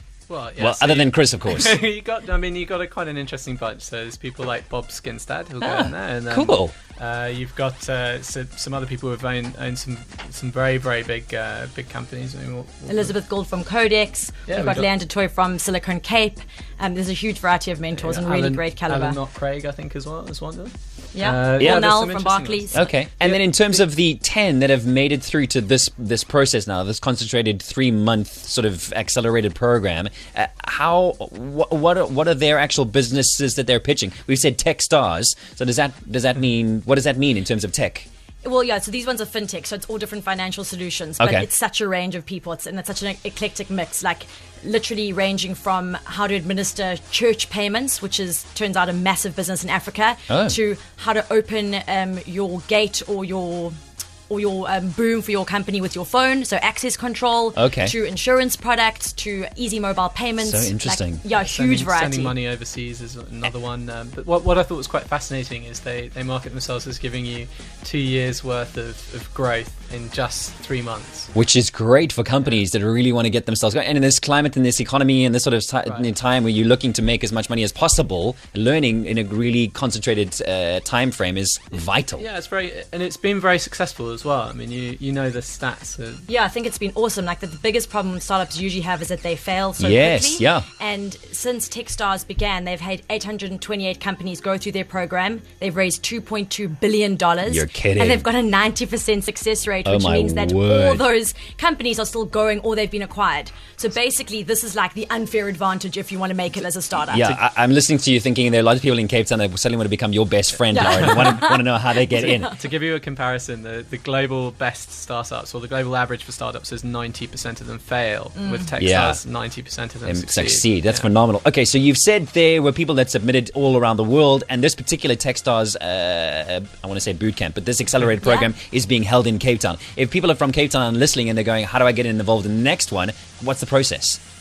Well, yeah, well, so other than Chris, of course. you got. I mean, you got a quite an interesting bunch. So there's people like Bob Skinstad who'll Ah, go in there. And, um, cool. Uh, you've got uh, so, some other people who've owned, owned some some very very big uh, big companies. I mean, we'll- we'll- Elizabeth Gould from Codex. Yeah, we we've got, got- Leander Toy from Silicon Cape. Um, there's a huge variety of mentors and really Alan- great caliber. Alan, not Craig, I think, as well as one of them. yeah, Uh, yeah, there's some Cornell from interesting Barclays. Okay. And then in terms of the 10 that have made it through to this this process now, this concentrated 3-month sort of accelerated program, uh, how wh- what are, what are their actual businesses that they're pitching? We've said tech stars. So does that does that mean what does that mean in terms of tech? Well, yeah. So these ones are fintech, so it's all different financial solutions. But Okay. it's such a range of people, it's, and it's such an e-, eclectic mix. Like literally ranging from how to administer church payments, which is turns out a massive business in Africa, Oh. to how to open um, your gate or your or your um, boom for your company with your phone, so access control, Okay. to insurance products, to easy mobile payments. So like, interesting. yeah, huge sending, variety. Sending money overseas is another one. Um, but what, what I thought was quite fascinating is they, they market themselves as giving you two years worth of, of growth in just three months. Which is great for companies that really want to get themselves going. And in this climate and this economy and this sort of ti Right. time where you're looking to make as much money as possible, learning in a really concentrated uh, time frame is vital. Yeah, it's very and it's been very successful as well. I mean, you you know the stats. Of, Yeah, I think it's been awesome. Like the, the biggest problem startups usually have is that they fail so Yes, quickly. yeah. And since TechStars began, they've had 828 companies go through their program. They've raised 2.2 billion dollars. You're kidding. And they've got a 90% success rate, Oh which my means that all word. those companies are still going or they've been acquired. So basically, this is like the unfair advantage if you want to make it as a startup. Yeah, I, I'm listening to you thinking there are a lot of people in Cape Town that suddenly want to become your best friend, Yeah. Lauren. want, to, want to know how they get in. to give you a comparison, the, the global best startups or the global average for startups is ninety percent of them fail. With Yeah. TechStars, ninety percent of them And succeed. succeed. That's Yeah. phenomenal. Okay, so you've said there were people that submitted all around the world, and this particular Techstars, uh, I want to say boot camp, but this accelerated Yeah. program is being held in Cape Town. If people are from Cape Town and listening and they're going, how do I get involved in the next one? What's the process?